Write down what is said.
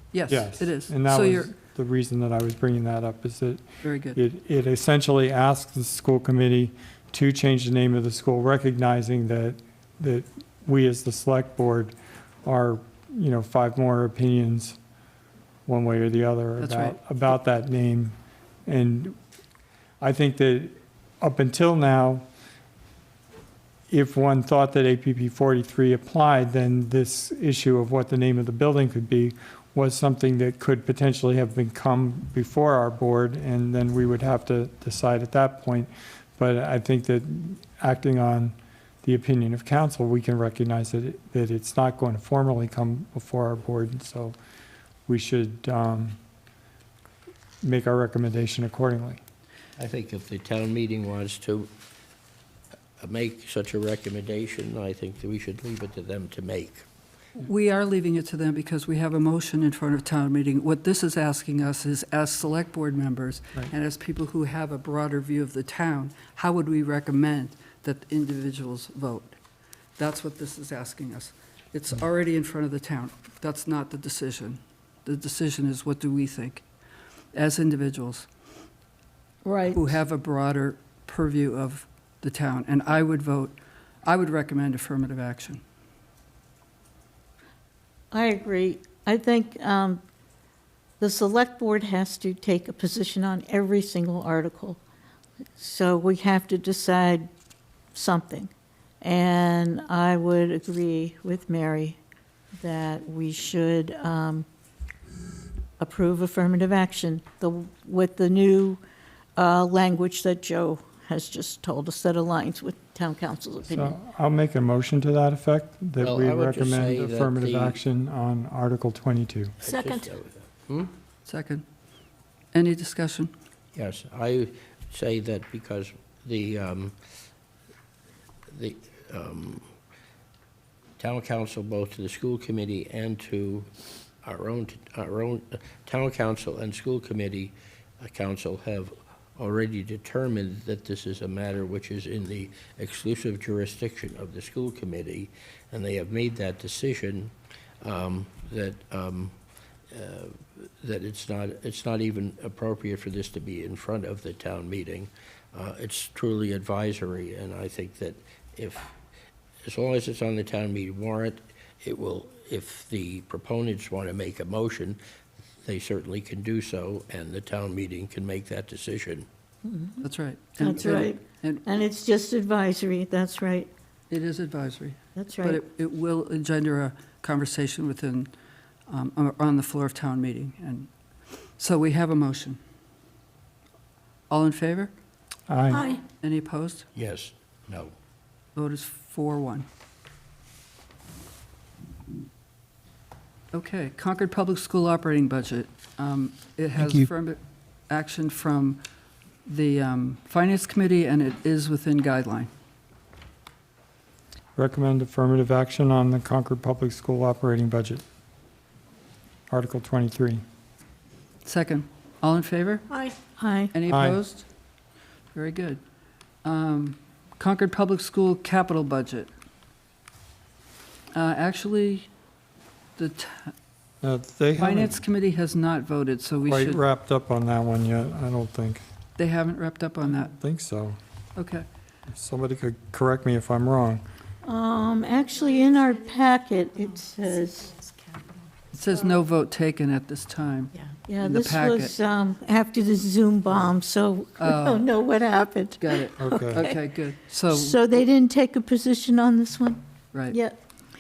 yes. yes, it is. And that So you're, was the reason that I was bringing that up, is that very good. it, it essentially asks the school committee to change the name of the school, recognizing that, that we as the select board are, you know, five more opinions, one way or the other, That's about, right. about that name. And I think that up until now, if one thought that APP 43 applied, then this issue of what the name of the building could be was something that could potentially have been come before our board, and then we would have to decide at that point. But I think that acting on the opinion of council, we can recognize that, it- that it's not going to formally come before our board, and so we should um, make our recommendation accordingly. I think if the town meeting wants to uh, make such a recommendation, I think that we should leave it to them to make. We are leaving it to them because we have a motion in front of town meeting. What this is asking us is, as select board members Right. and as people who have a broader view of the town, how would we recommend that individuals vote? That's what this is asking us. It's already in front of the town. That's not the decision. The decision is, what do we think as individuals? Right. who have a broader purview of the town, and I would vote, I would recommend affirmative action. I agree. I think um, the select board has to take a position on every single article. So we have to decide something. And I would agree with Mary that we should um, approve affirmative action the- with the new uh, language that Joe has just told us that aligns with town council's opinion. So I'll make a motion to that effect, that Well, we I would just say recommend that affirmative the- action on Article 22. I just- Second. Second. Any discussion? Yes, I say that because the, um, the um, town council, both to the school committee and to our own, our own, uh, town council and school committee, uh, council have already determined that this is a matter which is in the exclusive jurisdiction of the school committee, and they have made that decision um, that, um, uh, that it's not, it's not even appropriate for this to be in front of the town meeting. Uh, It's truly advisory, and I think that if, as long as it's on the town meeting warrant, it will, if the proponents want to make a motion, they certainly can do so, and the town meeting can make that decision. That's right. And- That's right. And And it's just advisory, that's right, it is advisory, that's but right. it, it will engender a conversation within, um, on- on the floor of town meeting. And so we have a motion. All in favor? Aye. Any opposed? Yes, no. Vote is four one. Okay, Concord Public School operating budget. Um, It has you. affirmative action from the um, Finance Committee, and it is within guideline. Recommend affirmative action on the Concord Public School operating budget. Article 23. Second, all in favor? Aye. Aye. Any Aye. opposed? Very good. Um, Concord Public School capital budget. Uh, Actually, the t- Uh, They Finance haven't Committee has not voted, so we quite should, wrapped up on that one yet, I don't think. they haven't wrapped up on that. Think so. Okay. Somebody could correct me if I'm wrong. Um, actually, in our packet, it says, It says no vote taken at this time. yeah, In the this was, um, after the Zoom bomb, so we Oh. don't know what happened. Got it. Okay. Okay, good. So, So they didn't take a position on this one right. yet?